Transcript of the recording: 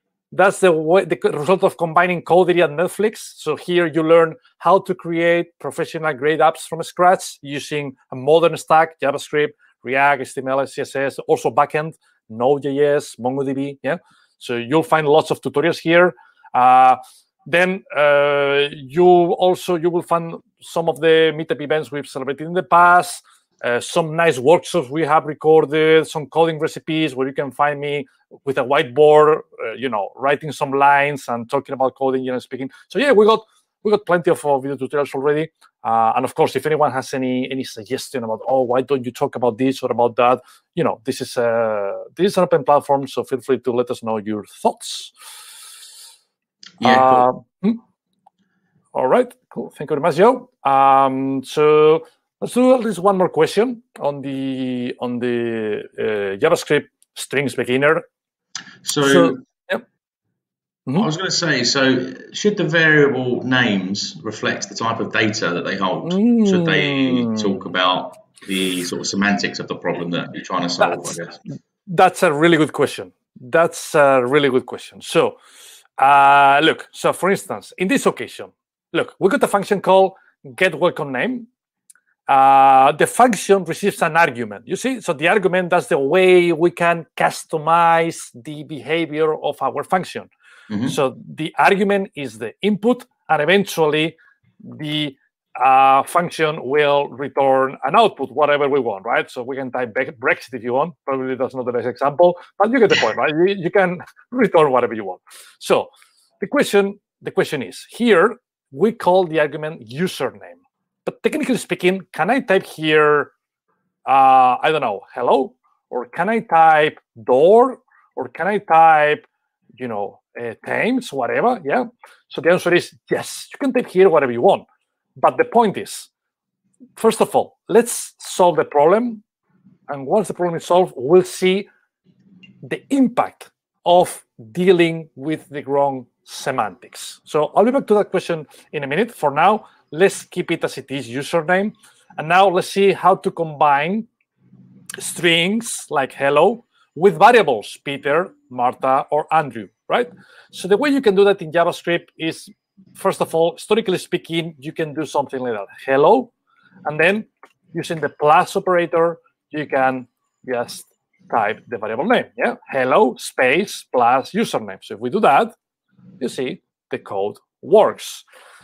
that's the way, the result of combining Kodiri and Netflix. So here you learn how to create professional grade apps from scratch using a modern stack, JavaScript, React, HTML, CSS, also backend, Node.js, MongoDB. Yeah. So you'll find lots of tutorials here. Uh, then uh, you also you will find some of the meetup events we've celebrated in the past uh, some nice workshops we have recorded, some coding recipes where you can find me with a whiteboard, uh, you know, writing some lines and talking about coding, you know, speaking. So yeah, we got we got plenty of uh, video tutorials already. Uh, and of course, if anyone has any any suggestion about, oh, why don't you talk about this or about that, you know, this is a uh, this is an open platform, so feel free to let us know your thoughts. Yeah. Cool. Hmm? All right, cool. Thank you very much, Joe. Um, so Let's do at least one more question on the on the uh, JavaScript strings beginner. So, so yep. Mm-hmm. I was going to say, so should the variable names reflect the type of data that they hold? Mm. Should they mm. talk about the sort of semantics of the problem that you're trying to solve? That's, I guess that's a really good question. That's a really good question. So, uh, look. So, for instance, in this occasion, look, we got a function called get welcome name uh, the function receives an argument. You see, so the argument that's the way we can customize the behavior of our function. Mm-hmm. So the argument is the input, and eventually the uh, function will return an output, whatever we want, right? So we can type Brexit if you want. Probably that's not the best example, but you get the point, right? You, you can return whatever you want. So the question, the question is here we call the argument username. But technically speaking, can I type here, uh, I don't know, hello? Or can I type door? Or can I type, you know, uh, Thames, whatever? Yeah. So the answer is yes, you can type here whatever you want. But the point is, first of all, let's solve the problem. And once the problem is solved, we'll see the impact of dealing with the wrong semantics. So I'll be back to that question in a minute. For now, let's keep it as it is username. And now let's see how to combine strings like hello with variables, Peter, Marta, or Andrew, right? So the way you can do that in JavaScript is, first of all, historically speaking, you can do something like that. Hello, and then using the plus operator, you can just type the variable name, yeah? Hello space plus username. So if we do that, you see the code works.